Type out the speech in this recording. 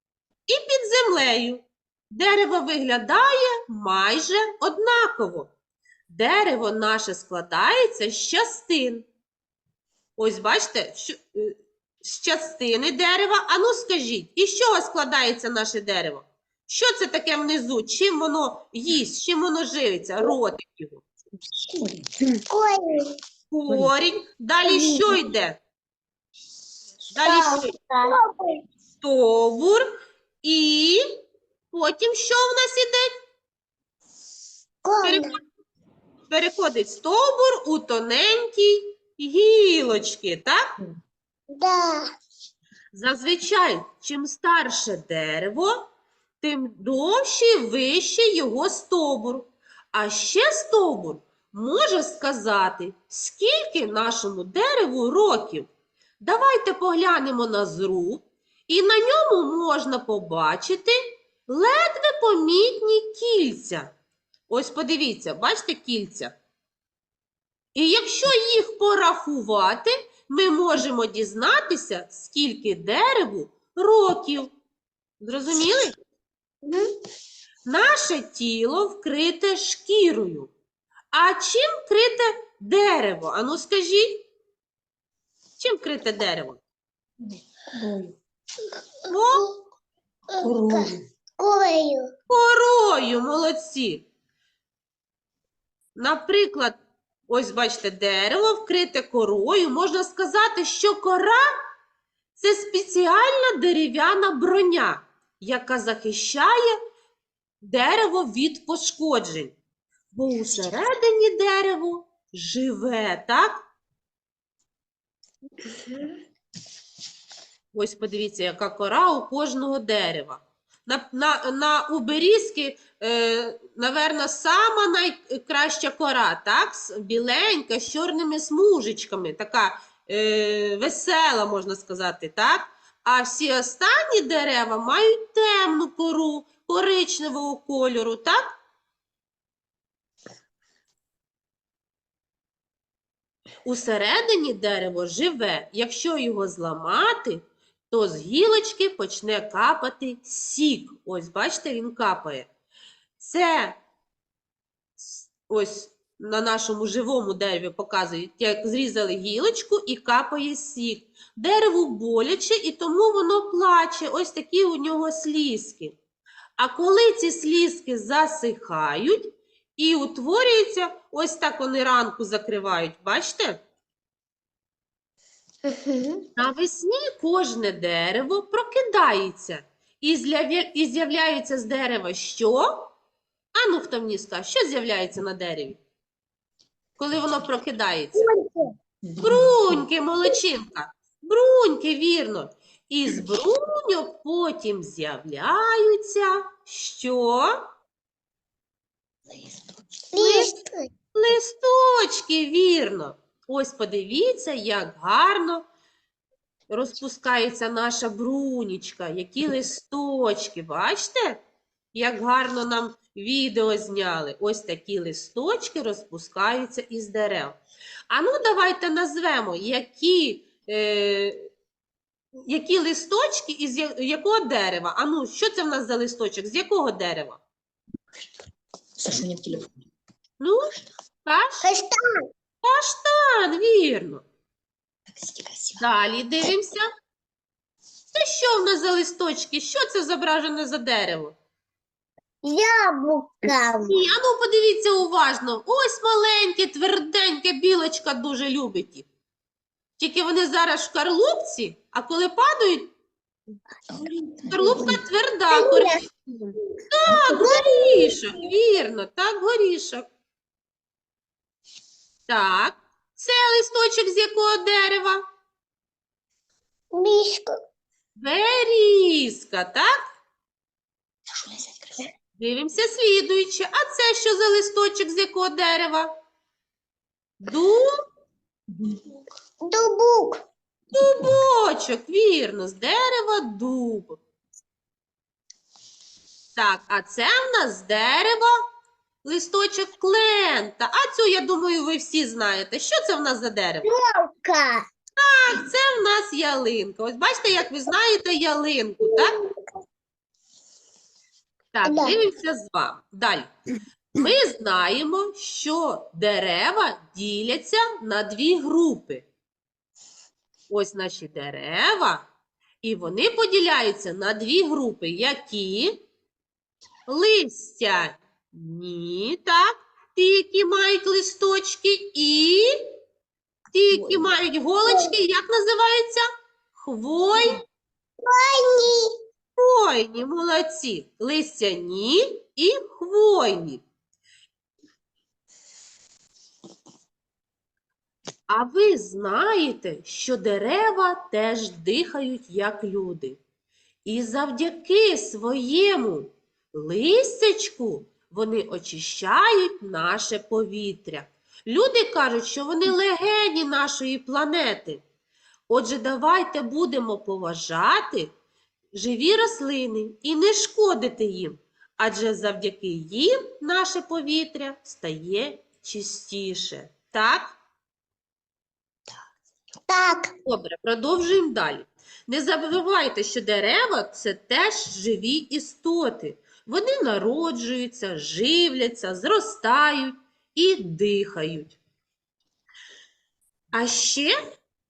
і під землею. Дерево виглядає майже однаково. Дерево наше складається з частин. Ось бачите, е, з частини дерева. Ану скажіть, із чого складається наше дерево? Що це таке внизу? Чим воно їсть, чим воно живиться? Ротик його. Корінь. Корінь. Далі що йде? Далі що? йде? Стовбур. І потім що в нас іде? Переходить, переходить стовбур у тоненькі гілочки, так? Да. Зазвичай, чим старше дерево, тим довше і вище його стовбур. А ще стовбур може сказати, скільки нашому дереву років. Давайте поглянемо на зруб, і на ньому можна побачити ледве помітні кільця. Ось подивіться, бачите кільця? І якщо їх порахувати, ми можемо дізнатися, скільки дереву років. Зрозуміли? Наше тіло вкрите шкірою. А чим вкрите дерево? Ану скажіть? Чим вкрите дерево? О, Корою. Корою. корою, молодці. Наприклад, ось бачите, дерево вкрите корою. Можна сказати, що кора це спеціальна дерев'яна броня, яка захищає дерево від пошкоджень. Бо усередині дерево живе, так? Ось подивіться, яка кора у кожного дерева. На, на, на у е, наверно, сама найкраща кора, так? Біленька, з чорними смужечками, така е, весела, можна сказати, так? А всі останні дерева мають темну кору, коричневого кольору, так? Усередині дерево живе. Якщо його зламати, то з гілочки почне капати сік. Ось, бачите, він капає. Це ось на нашому живому дереві показують, як зрізали гілочку і капає сік. Дереву боляче, і тому воно плаче. Ось такі у нього слізки. А коли ці слізки засихають і утворюються, ось так вони ранку закривають, бачите? Навесні кожне дерево прокидається і і з'являється з дерева що? А ну хто мені скаже, що з'являється на дереві? Коли воно прокидається? Бруньки, молодчинка. Бруньки, вірно. І з бруньок потім з'являються що? Лист. Листочки, вірно. Ось подивіться, як гарно розпускається наша брунічка. Які листочки, бачите? Як гарно нам відео зняли. Ось такі листочки розпускаються із дерев. А ну, давайте назвемо, які, е, які листочки із якого дерева. А ну, що це в нас за листочок? З якого дерева? Сашуня в телефоні. Ну, каш, Каштан. каштан, вірно. Далі дивимося. Це що в нас за листочки? Що це зображене за дерево? Яблука. Ні, а ну подивіться уважно. Ось маленьке, тверденьке, білочка дуже любить їх. Тільки вони зараз в шкарлупці, а коли падають, шкарлупка тверда. Так, горішок, вірно, так, горішок. Так. Це листочок з якого дерева? Мишка. Берізка, так? Сядь красиво. Дивимося слідуюче. А це що за листочок з якого дерева? Ду... Дубук. Дубочок, вірно, з дерева дуб. Так, а це в нас з дерева листочок клента. А цю, я думаю, ви всі знаєте. Що це в нас за дерево? Ка. Так, це в нас ялинка. Ось бачите, як ви знаєте ялинку, так? Так, Да. дивимося з вами. Далі. Ми знаємо, що дерева діляться на дві групи. Ось наші дерева, і вони поділяються на дві групи, які листя ні, так, ті, які мають листочки, і ті, які мають голочки, як називаються? Хвой. Хвойні, молодці. Листяні і хвойні. А ви знаєте, що дерева теж дихають, як люди. І завдяки своєму листячку вони очищають наше повітря. Люди кажуть, що вони легені нашої планети. Отже, давайте будемо поважати живі рослини і не шкодити їм, адже завдяки їм наше повітря стає чистіше. Так? Так. Добре, продовжуємо далі. Не забувайте, що дерева це теж живі істоти. Вони народжуються, живляться, зростають і дихають. А ще